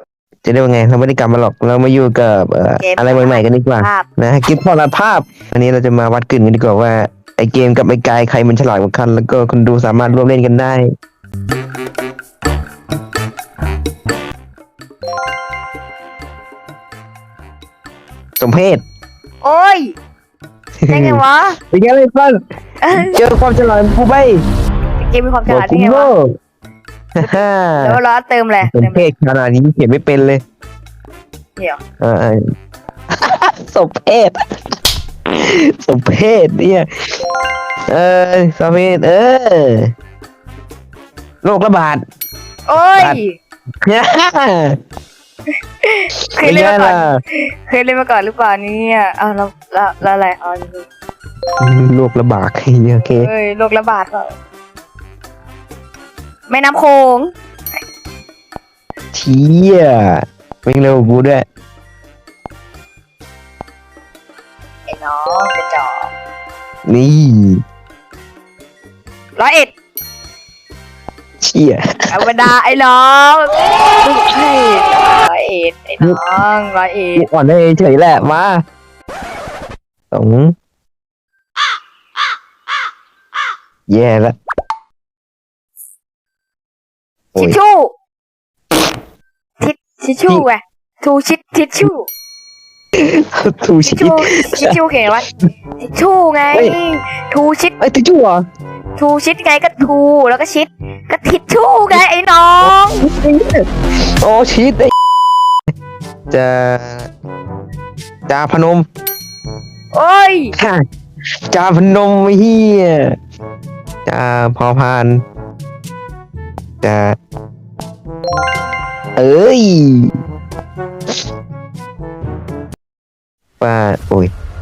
จะเรียกว่าไงเราไม่ได้กลับมาหรอกเรามาอยู่กับเอ่อเกมอะไรใหม่ๆกันดีกว่าภาพ นะเกมพอลภาพอันนี้เราจะมาวัดกึ่นกันดีกว่าว่าไอเกมกับไอกายใครมันฉลาดกว่ากันแล้วก็คนดูสามารถร่วมเล่นกันได้ สมเพศโอ้ยได้ไงวะ เป็นไงเลยฟันเอ้ยเจอความฉลาดของกูไป เกมมีความฉบอกลาดคุได้ณไงโง่วะแล้วล้อเติมแหละสมเพศขนาดนี้เขียนไม่เป็นเลยเดี๋ยวเออเออสมเพศสมเพศเนี่ยเออสมเพศเออโรคระบาดโอ้ยครับเคยเล่นมาก่อนเคยเล่นมาก่อนหรือเปล่าเนี่ยอ้าวแล้วแล้วแล้วอะไรอ๋อโรคระบาดโอเคเอ้ยโรคระบาดเปล่า แม่น้ำโขงเชี่ยวิ่งเร็วกว่ากูด้วย ไอ้น้องกระจอกนี่ร้อยเอ็ดเชี่ยธรรมดาไอ้น้องเฮ้ยร้อยเอ็ดไอ้น้องร้อยเอ็กูดอ่อนได้เฉยแหละมาสองแย่แล้ว โอ้ทิชย ชู่ทิชทิชชู่ไงทูชิดทิชชู่ทูทิชชิ ชู่ทิชชู่เขียนว่าทิชชู่ไงเฮ้ย ทูชิดไอ้ยทิชชู่เหรอทูชิดไงก็ทูแล้วก็ชิด ก็ทิชชู่ไงไอ้น้องโอ้ชิดไอ้จะจาพนมโอ้ยจาพนมไอ้เฮียจาพอพาน จะเอ้ยว่าโอ้ย